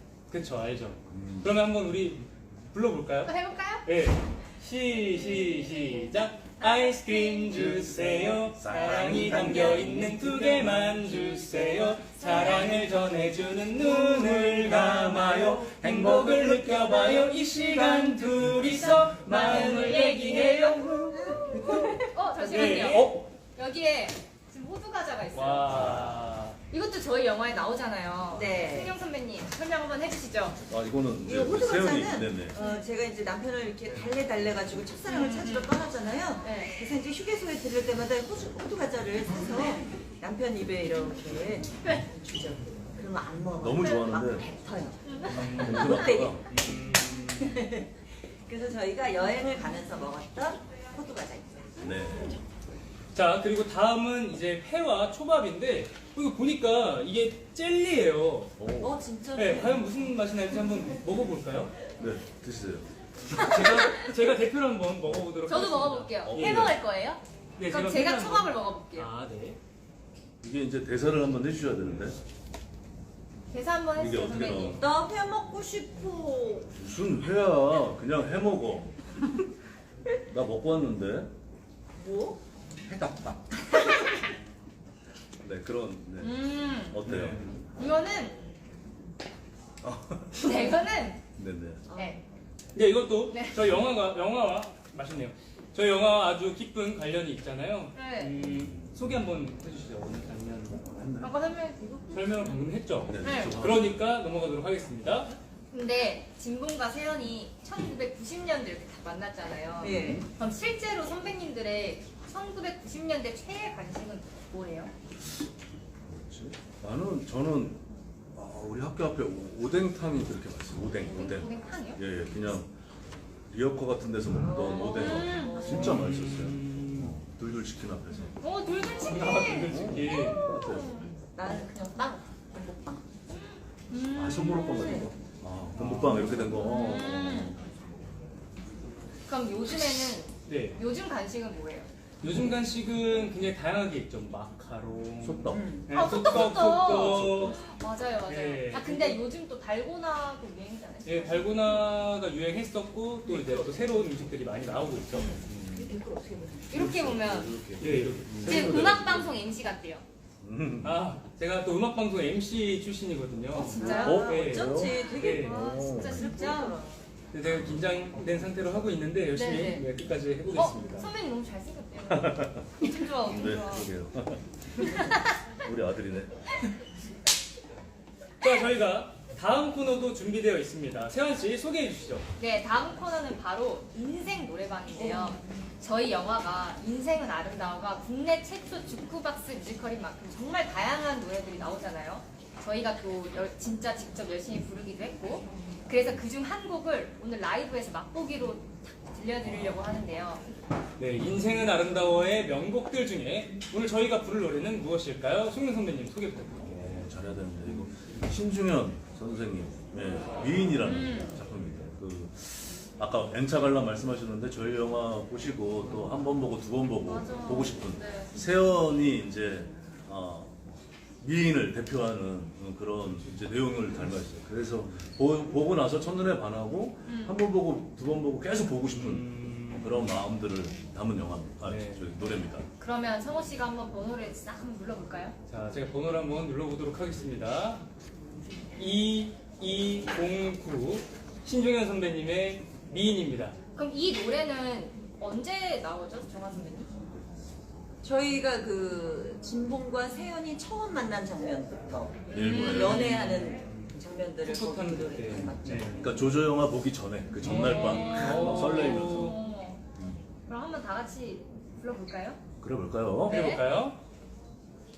그쵸, 알죠. 음. 그러면 한번 우리 불러볼까요? 한번 해볼까요? 네. 시, 시, 시작. 아이스크림 주세요. 사랑이 담겨 있는 두 개만 주세요. 사랑을 전해주는 눈을 감아요. 행복을 느껴봐요. 이 시간 둘이서 마음을 얘기해요. 어, 잠시만요. 네. 어? 여기에 지금 호두 과자가 있어요. 와. 이것도 저희 영화에 나오잖아요. 네. 승영 선배님 설명 한번 해주시죠. 아, 이거는 이제 이거 호두 세연이 과자는 네네. 어, 제가 이제 남편을 이렇게 달래 달래 가지고 첫사랑을 찾으러 떠나잖아요. 네. 그래서 이제 휴게소에 들를 때마다 호두, 호두 과자를 사서 남편 입에 이렇게 주죠. 그러면 안 먹어. 너무 막 좋아하는데. 뱉어요. 음. 못되게. 음, 그래서 저희가 여행을 가면서 먹었던 호두 과자입니다. 네. 자, 그리고 다음은 이제 회와 초밥인데, 어, 이거 보니까 이게 젤리예요. 오. 어 진짜? 네, 과연 무슨 맛이 날지 한번 먹어볼까요? 네, 드시세요. 제가 제가 대표로 한번 먹어보도록 저도 하겠습니다. 먹어볼게요. 어, 해 먹을 거예요? 네, 그럼 제가 회를 초밥을 먹어볼게요. 아, 네. 이게 이제 대사를 한번 해주셔야 되는데 계산 한번 이게 해주세요, 어떻게 선배님. 나 회 먹고 싶어. 무슨 회야 그냥 해 먹어 나 먹고 왔는데 뭐? 해답밥 네 그런 네. 음, 어때요? 이거는 네, 이거는 네네 네. 네, 이것도 네. 저희 영화가 영화와 맛있네요. 저희 영화와 아주 깊은 관련이 있잖아요. 네. 음, 소개 한번 해주시죠. 오늘 장면 아까 설명해드리고. 설명을 방금 했죠. 네. 네. 저- 그러니까 넘어가도록 하겠습니다. 근데 진봉과 세연이 1990년대 이렇게 다 만났잖아요. 예. 그럼 실제로 선배님들의 1990년대 최애 간식은 뭐예요? 뭐지? 나는 저는 아, 우리 학교 앞에 오- 오뎅탕이 그렇게 맛있어 오뎅 오뎅 오뎅탕이요? 예, 예 그냥 리어커 같은 데서 먹던 오뎅 음. 진짜 맛있었어요 음. 둘둘 치킨 앞에서 어, 돌돌 치킨! 아, 솔직히. 나는 그냥 빵. 전복빵. 음. 아 손모로빵 같은 거? 아 전복빵 이렇게 된 거? 음. 그럼 요즘에는 네. 요즘 간식은 뭐예요? 요즘 간식은 굉장히 다양하게 있죠. 마카롱, 소떡 음. 네, 아, 소떡, 소떡, 소떡. 맞아요, 맞아요. 네. 아 근데 요즘 또 달고나도 유행이잖아요. 예, 달고나가 유행했었고 또 이제 또 새로운 음식들이 많이 나오고 있죠. 어떻게 보세요? 이렇게 보면 이렇게 예, 이렇게. 지금 음악 방송 MC 같대요. 음. 아, 제가 또 음악 방송 MC 출신이거든요. 어, 진짜요? 어? 네. 어쩐지 되게 네. 아 진짜 진짜. 그래서 제가 긴장된 상태로 하고 있는데 열심히 네, 네. 네, 끝까지 어 해보겠습니다. 선배님 너무 잘생겼대요. 엄청 좋아, 엄청 네 좋아. 그러게요 우리 아들이네 자, 저희가 다음 코너도 준비되어 있습니다. 세환 씨 소개해 주시죠. 네, 다음 코너는 바로 인생 노래방인데요. 저희 영화가 인생은 아름다워가 국내 최초 주크박스 뮤지컬인 만큼 정말 다양한 노래들이 나오잖아요. 저희가 또 열- 진짜 직접 열심히 부르기도 했고, 그래서 그중 한 곡을 오늘 라이브에서 맛보기로 탁 들려드리려고 하는데요. 네, 인생은 아름다워의 명곡들 중에 오늘 저희가 부를 노래는 무엇일까요? 송민 선배님 소개 부탁드립니다. 어, 잘해야 되는데 이거 신중현 선생님 예, 미인이라는 음. 작품입니다. 그 아까 N차 관람 말씀하셨는데 저희 영화 보시고 또 한 번 보고 두 번 보고 맞아. 보고 싶은 네. 세연이 이제 어, 미인을 대표하는 그런 이제 내용을 담아 있어요. 그래서 보, 보고 나서 첫눈에 반하고 음. 한번 보고 두 번 보고 계속 보고 싶은 음, 그런 마음들을 담은 영화, 아, 네. 저기 노래입니다. 그러면 성호 씨가 한번 번호를 싹 한번 눌러볼까요? 자, 제가 번호를 한번 눌러보도록 하겠습니다. 2209 신종현 선배님의 미인입니다. 그럼 이 노래는 언제 나오죠, 정한 선배님? 저희가 그 진봉과 세연이 처음 만난 장면부터 일부에. 연애하는 장면들을 풋풋한 노래 그때. 맞죠? 네. 그러니까 조조 영화 보기 전에 그 전날 밤 어. 막 설레이면서 어. 그럼 한번 다 같이 불러볼까요? 그래 볼까요? 네. 해볼까요?